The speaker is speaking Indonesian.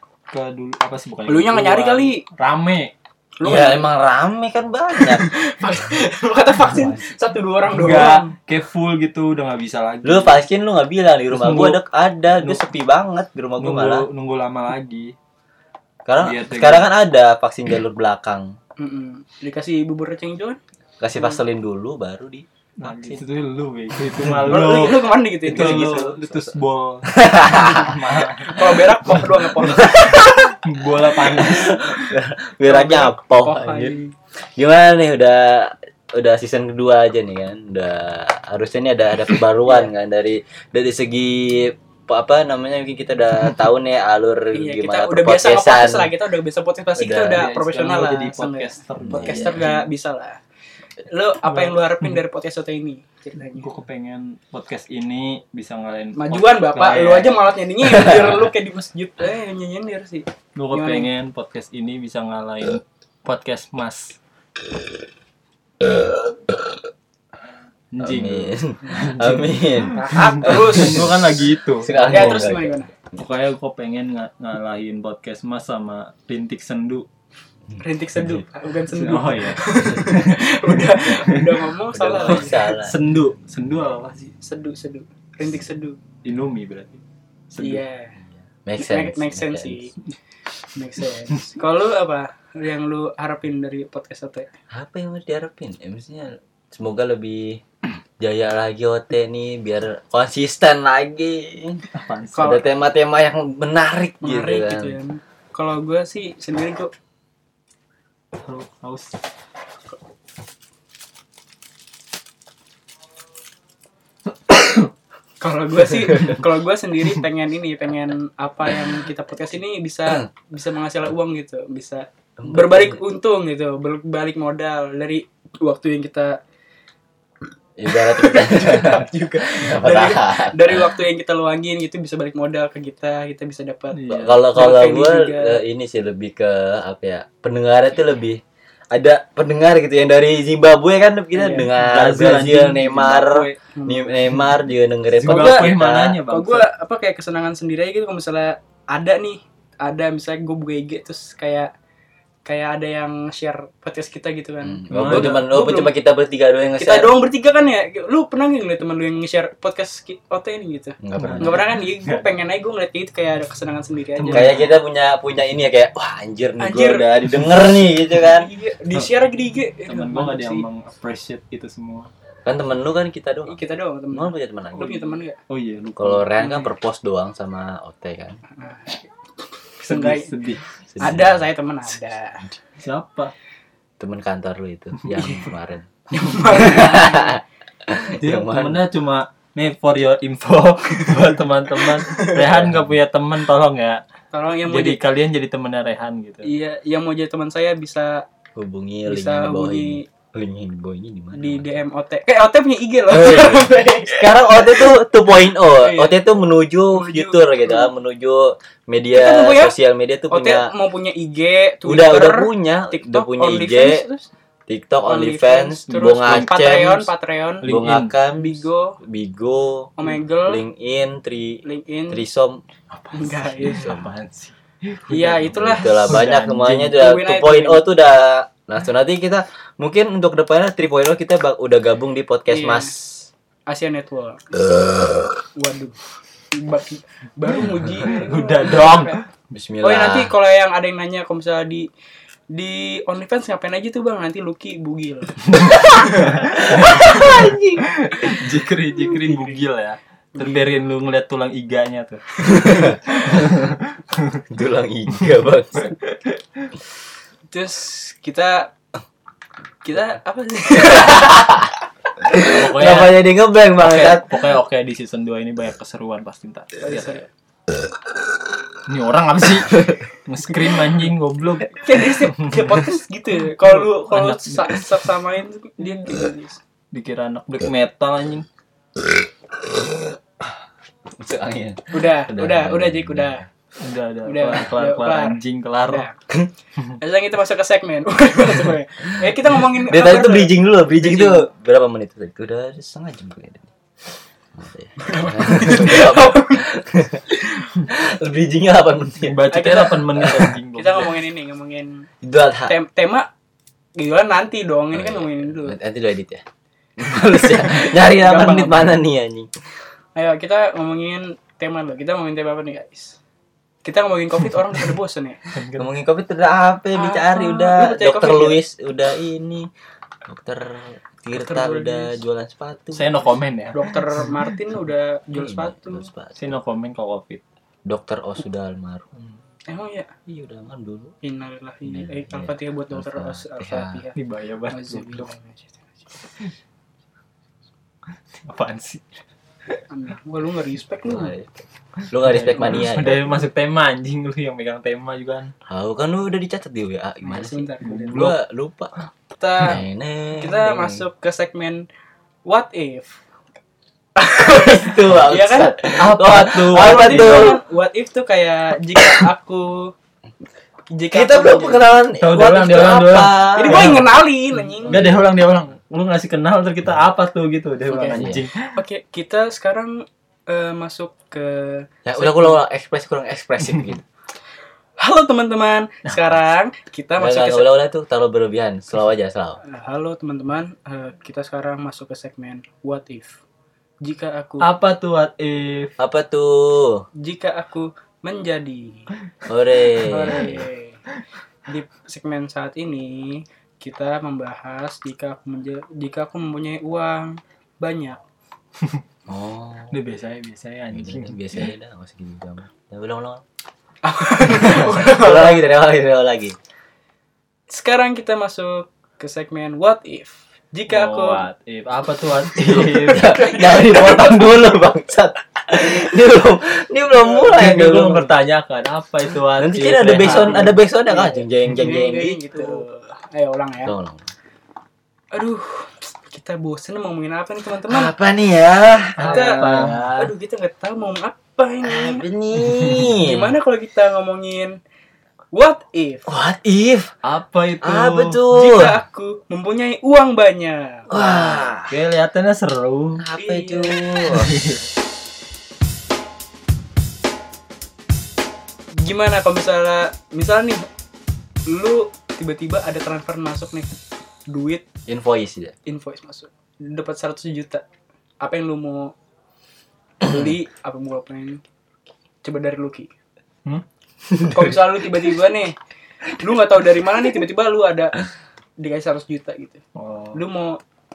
ke dulu apa sih bukan Lu yang keluar. nyari kali. rame Lu ya emang rame kan banyak. lu kata vaksin satu dua orang doang. enggak kayak full gitu udah nggak bisa lagi lu vaksin lu nggak bilang di rumah Terus gua ada nunggu- ada, gua nunggu- sepi banget di rumah gua malah. nunggu, nunggu lama lagi Sekarang Iya, tuh, sekarang kan ada vaksin jalur belakang. Mm-mm. Dikasih bubur receng itu kan. Kasih vaselin dulu baru di nah, Vaksin. itu tuh lu Bego. itu malu Lu lu kemana gitu itu itu? lu gitu. itu bol Kalau berak pop doang ngepop. bola Ya, panas Wiraknya apa? Pop anjing. anjir. Gimana nih udah udah season kedua aja nih kan udah harusnya ini ada ada Iya. kebaruan kan dari dari segi apa apa namanya mungkin kita udah tahu nih alur Iya, kita gimana udah biasa podcast perpodcastan. lah, kita udah biasa podcast pasti kita Udah, udah Ya, profesional sekarang lah. lu jadi seenggaknya. podcaster Iya. Podcaster udah bisa lah. Lu apa yang lu harapin dari podcast OT ini? Ceritanya. gue kepengen podcast ini bisa ngalahin Majuan bapak, lu aja malah nyanyinya nyindir lu kayak di masjid eh nyindir sih. gue Gimana? kepengen podcast ini bisa ngalahin podcast mas anjing Amin. Amin. Tahap terus. gue kan lagi itu Sekarang Nah, Ya gua terus nggak- gimana gimana? Pokoknya gue pengen nga- ngalahin podcast mas sama Rintik Sendu Rintik sendu, Ah, bukan sendu. Oh iya udah udah ngomong salah Udah, lagi. salah. Sendu Sendu apa sih? Sedu sedu. Rintik sedu. Indomie berarti Sendu Iya. Make sense. Make, make sense sih. Make sense. Kalau lu apa yang lu harapin dari podcast ya? OT? Apa yang harus diharapin? Ya, maksudnya semoga lebih jaya lagi OT nih biar konsisten lagi. Apaan sih? Kalau- Ada tema-tema yang menarik, Menarik gitu kan. gitu ya. Kalau gue sih sendiri gue Terus haus kalau gue sih kalau gue sendiri pengen ini pengen apa yang kita podcast ini bisa bisa menghasilkan uang gitu bisa berbalik untung gitu berbalik modal dari waktu yang kita Ibarat kita Tahap juga dapat Dari- tahap. dari waktu yang kita luangin gitu bisa balik modal ke kita kita bisa dapat Iya. Kalau kalau Dapat ini gue juga. Iya. eh, ini sih lebih ke apa ya? Pendengarnya tuh lebih ada pendengar gitu yang dari Zimbabwe kan kita Iya. dengar Brazil, Brazil, anjing. Neymar, Gue- hmm. Ne- Neymar juga dengerin Zimbabwe kan? podcast kita. mananya bang? kalau gue apa kayak kesenangan sendiri aja gitu kalau misalnya ada nih ada misalnya gue buka IG terus kayak kayak ada yang share podcast kita gitu kan Hmm. Gue Mana? cuma Gua gue belum- cuma kita bertiga doang yang kita nge-share. doang bertiga kan ya lu pernah nggak ngeliat temen lu yang share podcast ki- OT ini gitu Nggak pernah. nggak pernah kan gue pengen aja gue ngeliat kayak gitu kayak ada kesenangan sendiri aja Kayak kita punya punya ini ya kayak wah anjir nih gue Anjir. udah didengar nih gitu kan. Iya, di share lagi di IG temen gue gak ada yang meng-appreciate itu semua Kan temen lu kan kita doang. kita doang temen Mau punya temen lagi. lu punya temen gak oh iya lu Kalau Ren kan per post doang sama OT kan. sedih, Seenggaknya- sedih Sedih. ada saya temen ada siapa temen kantor lu itu yang Iya. kemarin. dia Yang mana? temennya cuma nih for your info buat teman-teman Rehan gak punya temen tolong ya tolong yang Iya. mau jadi jadi kalian jadi temennya Rehan gitu iya yang mau jadi teman saya bisa Hubungi bisa linknya boy. hubungi Linknya boy ini di mana? di DM OT kayak OT punya IG loh Oh, iya. Sekarang OT tuh 2.0. Iya. OT tuh Menuju- menuju future gitu, ah, menuju Kita media tunggu ya. sosial media tuh OT punya mau punya IG udah Twitter udah punya, udah TikTok punya IG, OnlyFans terus TikTok, OnlyFans, OnlyFans, terus Bung Acem, Patreon Patreon Link- Bung LinkedIn. Akam, Bigo Bigo, Omegle LinkedIn, Tri, LinkedIn Trisom, enggak ya apaan sih Iya, itulah itulah Udah, banyak anjing. semuanya ya. udah Tungguin aja, 2.0 tuh udah langsung nanti kita mungkin untuk depannya 3.0 kita bak- udah gabung di podcast Iya. Mas. Asia Network Eh. waduh Bak- baru muji Udah dong. Bismillah. Oh ya nanti kalau yang ada yang nanya kalau misalnya di di OnlyFans ngapain aja tuh bang nanti Lucky bugil jikri jikri bugil ya terbiarin lu ngeliat tulang iganya tuh tulang iga bang. terus kita kita apa sih Oh, iya. pokoknya Kenapa jadi ngeblank bang? kan? Oke, Sat? pokoknya oke di season 2 ini banyak keseruan pasti ntar. Sorry, sorry. Ini orang apa sih? Nge-scream anjing goblok. kayak dia setiap, setiap podcast gitu ya kalau lu kalau lu Anak. sa- sa- samain tuh dia gitu. kayak gini. Dikira anak black metal anjing. Masuk angin. udah Udah, udah udah. udah Jik udah Udah udah Udah, kelar udah, kelar. Iya. kelar, kelar, anjing kelar. udah sekarang kita masuk ke segmen eh kita ngomongin Dia tadi kabar tuh dulu. bridging dulu, bridging Bridging. tuh berapa menit tadi? Udah setengah jam ya, kayaknya. Bridgingnya 8 Iya. menit. Bacotnya 8 menit anjing. kita goblok. ngomongin ini ngomongin Dua hal. tem- tema gila nanti dong ini kan ngomongin dulu Nanti lu edit ya. Males ya. Nyari 8 Gampang. menit mana nih anjing. ayo kita ngomongin tema lo kita ngomongin tema apa nih guys kita ngomongin covid orang udah pada bosen ya Ngomongin covid udah apa ya Apa? dicari Lu udah percaya dokter COVID ya? Luis udah ini dokter Tirta Luis. udah jualan sepatu. Saya no comment ya. dokter Martin udah Iya, jual sepatu jual sepatu. Saya no comment kalau Covid. Dokter Os udah almarhum. emang ya Iya udah almarhum dulu. innalillahi eh Iya. al-fatihah buat dokter Os Al-Fatihah. al-fatihah Ini bahaya Oh, banget. goblok. Wah Apaan sih? Kan, lu gak respect Lu lu nggak respect. Lu gak respect Iya, mania. Udah ya? masuk tema anjing lu yang megang tema juga kan. Tahu kan lu udah dicatat di WA gimana sih? Iya, Sebentar Goblok. Gua lupa. Kita Nenek, kita nenek. masuk ke segmen What if itu Bang. Iya kan? Apa tuh? Apa What if tuh? kan- What if tuh kayak Jika aku Jika Kita aku belum jadi- perkenalan. Tahu, what diulang, if diulang, itu diulang. apa? Jadi gue ngenalin anjing Enggak deh ulang dia ulang. Lu ngasih kenal ntar kita Hmm. apa tuh gitu. Dia ulang Oke. anjing. Oke kita sekarang eh, masuk ke Ya udah kurang ulang ekspres kurang ekspresif gitu. Halo teman-teman Sekarang kita masuk Enggak ke enggak ulah ulah tuh terlalu berlebihan. Slow aja, slow. Halo teman-teman, Eh, kita sekarang masuk ke segmen What If. Jika aku Apa tuh what if? Apa tuh? jika aku menjadi Ore. Hore. di segmen saat ini kita membahas jika aku menja- jika aku mempunyai uang banyak. Oh. Udah biasanya biasanya anjing. Biasanya dah enggak usah gini gampang. Ya ulang ulang. Ulang lagi dari awal dari awal lagi. Sekarang kita masuk ke segmen What If. Jika aku Oh, what if. apa tuh what if? Jangan dipotong dulu bangsat. Ini belum ini belum mulai Mulai nih, dulu belum. mempertanyakan apa itu what Nanti if, kan ada Rehan? backsound ada backsound ya kan jeng jeng jeng gitu. Gini, jeng gini, gitu. Ayo ulang ya. Tolong. Aduh, kita bosen mau ngomongin apa nih teman-teman Apa nih ya? kita Apa? aduh kita nggak tahu mau ngomong apa ini Apa nih? gimana kalau kita ngomongin what if What if? Apa itu? Apa Oh. tuh? jika aku mempunyai uang banyak Wah, Oke, kelihatannya seru. apa Iya. itu? gimana kalau misalnya misalnya nih lu tiba-tiba ada transfer masuk nih duit Invoice ya. invoice masuk dapat 100 juta apa yang lu mau beli apa yang mau ngapain coba dari Lucky Hmm? kalau misalnya lu tiba-tiba nih lu nggak tahu dari mana nih tiba-tiba lu ada dikasih 100 juta gitu Oh, lu mau